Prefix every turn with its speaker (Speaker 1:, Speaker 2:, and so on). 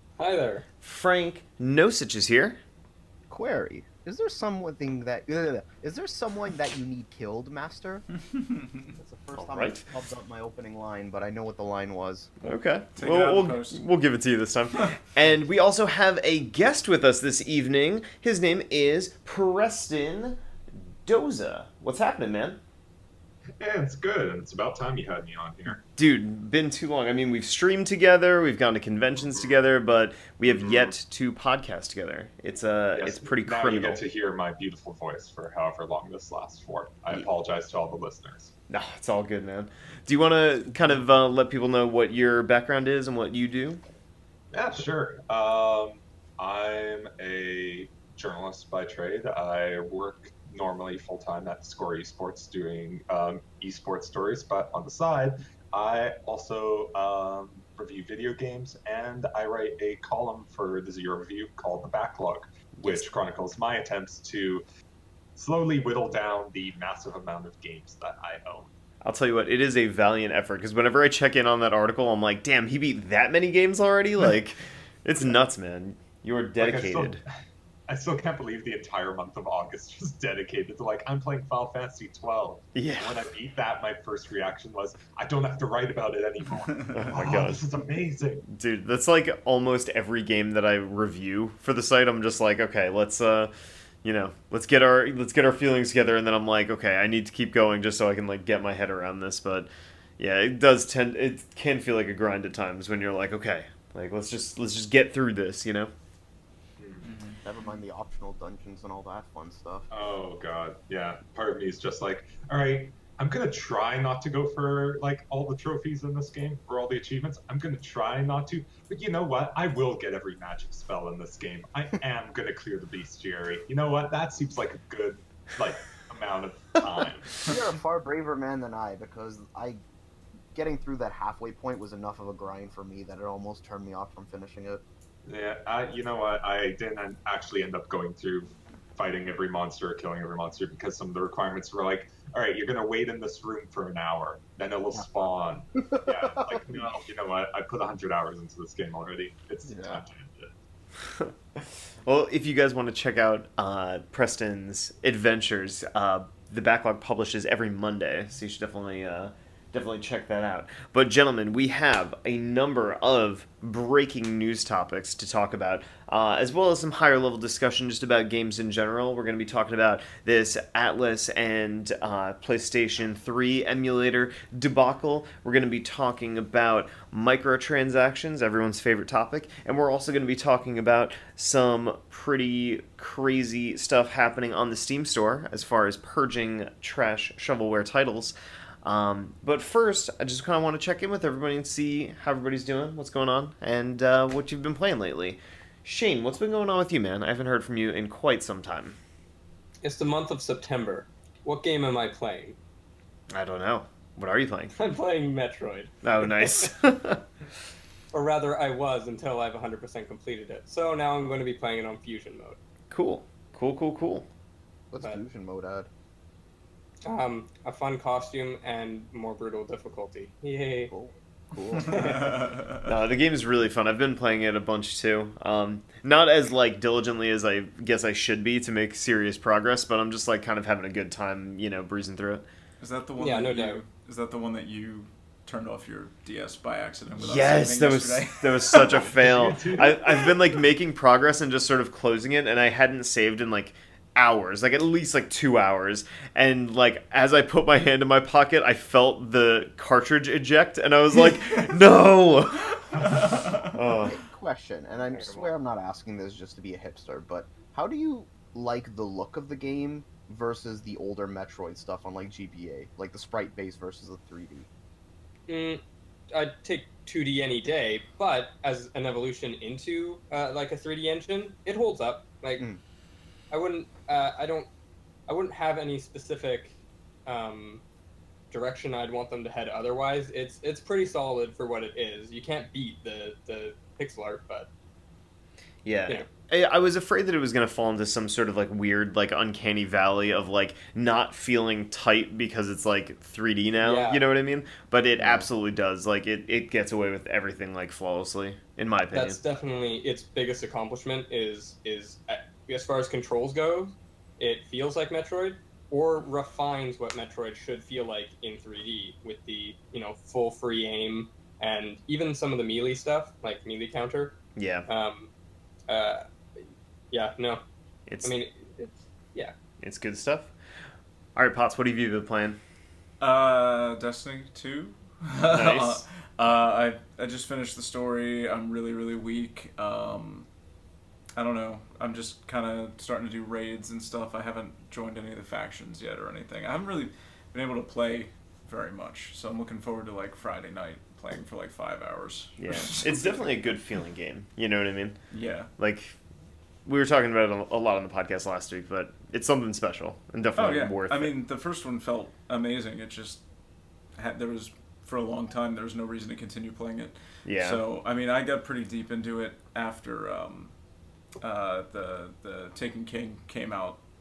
Speaker 1: Hi there.
Speaker 2: Frank Nosich is here.
Speaker 3: Query: Is there something that ugh, is there someone that you need killed, Master? That's the first time
Speaker 2: Alright.
Speaker 3: I popped up my opening line, but I know what the line was.
Speaker 2: Okay.
Speaker 4: Take
Speaker 2: Well,
Speaker 4: it
Speaker 2: we'll, we'll give it to you this time. and we also have a guest with us this evening. His name is Preston Doza. What's happening, man?
Speaker 5: Yeah, it's good, and it's about time you had me on here.
Speaker 2: Dude, been too long. I mean, we've streamed together, we've gone to conventions together, but we have yet to podcast together. It's uh,
Speaker 5: Yes,
Speaker 2: it's pretty
Speaker 5: now
Speaker 2: criminal.
Speaker 5: you get to hear my beautiful voice for however long this lasts for. I
Speaker 2: Yeah.
Speaker 5: apologize to all the listeners.
Speaker 2: No, it's all good, man. Do you want to kind of uh, let people know what your background is and what you do?
Speaker 5: Yeah, sure. Um, I'm a journalist by trade. I work normally full time at Score Esports doing um, esports stories, but on the side, I also um, review video games and I write a column for the Zero Review called The Backlog, which chronicles my attempts to slowly whittle down the massive amount of games that I own.
Speaker 2: I'll tell you what, it is a valiant effort because whenever I check in on that article, I'm like, damn, he beat that many games already? Like, it's nuts, man. You are dedicated.
Speaker 5: still- I still can't believe the entire month of August was dedicated to like I'm playing Final Fantasy 12.
Speaker 2: Yeah.
Speaker 5: And when I beat that, my first reaction was I don't have to write about it anymore.
Speaker 2: Oh my
Speaker 5: Oh,
Speaker 2: god.
Speaker 5: this is amazing.
Speaker 2: Dude, that's like almost every game that I review for the site. I'm just like, okay, let's uh you know, let's get our let's get our feelings together and then I'm like, okay, I need to keep going just so I can like get my head around this, but yeah, it does tend it can feel like a grind at times when you're like, okay, like let's just let's just get through this, you know?
Speaker 3: Never mind the optional dungeons and all that fun stuff.
Speaker 5: Oh god, yeah. Part of me is just like, all right, I'm gonna try not to go for like all the trophies in this game or all the achievements. I'm gonna try not to, but you know what? I will get every magic spell in this game. I am gonna clear the bestiary. You know what? That seems like a good like amount of time.
Speaker 3: You're a far braver man than I because I getting through that halfway point was enough of a grind for me that it almost turned me off from finishing it.
Speaker 5: Yeah, I, you know what? I didn't actually end up going through fighting every monster or killing every monster because some of the requirements were like, all right, you're gonna wait in this room for an hour, then it'll
Speaker 3: Yeah.
Speaker 5: spawn. yeah, like no, you know what? I put hundred hours into this game already. It's
Speaker 3: Yeah.
Speaker 5: time to end it.
Speaker 2: well, if you guys want to check out uh, Preston's adventures, uh, the backlog publishes every Monday, so you should definitely uh, definitely check that out. But gentlemen, we have a number of breaking news topics to talk about, uh, as well as some higher level discussion just about games in general. We're going to be talking about this Atlus and uh, PlayStation 3 emulator debacle. We're going to be talking about microtransactions, everyone's favorite topic, and we're also going to be talking about some pretty crazy stuff happening on the Steam store as far as purging trash shovelware titles. Um, but first, I just kind of want to check in with everybody and see how everybody's doing, what's going on, and uh, what you've been playing lately. Shane, what's been going on with you, man? I haven't heard from you in quite some time.
Speaker 1: It's the month of September. What game am I playing?
Speaker 2: I don't know. What are you playing?
Speaker 1: I'm playing Metroid.
Speaker 2: Oh, nice.
Speaker 1: Or rather, I was until I've 100% completed it. So now I'm going to be playing it on Fusion mode.
Speaker 2: cool. Cool, cool, cool.
Speaker 3: What's
Speaker 1: But-
Speaker 3: fusion mode at?
Speaker 1: Um, a fun costume and more brutal difficulty. Yay.
Speaker 3: Cool. Cool.
Speaker 2: No, the game is really fun. I've been playing it a bunch too. Um, not as like diligently as I guess I should be to make serious progress, but I'm just like kind of having a good time, you know, breezing through it.
Speaker 4: Is that the one?
Speaker 1: Yeah,
Speaker 4: that
Speaker 1: no
Speaker 4: you,
Speaker 1: doubt.
Speaker 4: Is that the one that you turned off your DS by accident? Without
Speaker 2: Yes, that was
Speaker 4: yesterday?
Speaker 2: that was such a fail. I, I've been like making progress and just sort of closing it, and I hadn't saved in like hours, like at least like two hours. And like as I put my hand in my pocket, I felt the cartridge eject, and I was like, no. oh.
Speaker 3: Question, and I swear I'm not asking this just to be a hipster, but how do you like the look of the game versus the older Metroid stuff on like GBA, like the sprite base versus the 3D?
Speaker 1: Mm, I'd take 2D any day, but as an evolution into uh, like a 3D engine, it holds up. Like,
Speaker 3: Mm.
Speaker 1: I wouldn't, uh, I don't, I wouldn't have any specific um, direction I'd want them to head. Otherwise, it's it's pretty solid for what it is. You can't beat the the pixel art, but
Speaker 2: Yeah.
Speaker 1: Yeah.
Speaker 2: I, I was afraid that it was going to fall into some sort of like weird, like uncanny valley of like not feeling tight because it's like 3D now.
Speaker 1: Yeah.
Speaker 2: You know what I mean? But it
Speaker 3: Yeah.
Speaker 2: absolutely does. Like it, it gets away with everything like flawlessly, in my opinion.
Speaker 1: That's definitely its biggest accomplishment. Is is uh, as far as controls go, it feels like Metroid, or refines what Metroid should feel like in 3D with the you know full free aim and even some of the melee stuff like melee counter.
Speaker 2: yeah,
Speaker 1: Um, uh, yeah, no,
Speaker 2: it's
Speaker 1: I mean it's yeah.
Speaker 2: it's good stuff. All right, Potts, what have you been playing?
Speaker 4: Uh, Destiny Two.
Speaker 2: Nice.
Speaker 4: uh, I I just finished the story. I'm really really weak. Um, I don't know. I'm just kind of starting to do raids and stuff. I haven't joined any of the factions yet or anything. I haven't really been able to play very much. So I'm looking forward to like Friday night playing for like five hours.
Speaker 2: Yeah, it's definitely a good feeling game. You know what I mean?
Speaker 4: Yeah.
Speaker 2: Like we were talking about it a lot on the podcast last week, but it's something special and definitely Oh
Speaker 4: yeah.
Speaker 2: worth
Speaker 4: I
Speaker 2: it.
Speaker 4: mean, the first one felt amazing. It just had there was for a long time there was no reason to continue playing it.
Speaker 2: yeah.
Speaker 4: So I mean, I got pretty deep into it after um, uh, the the Taken King came out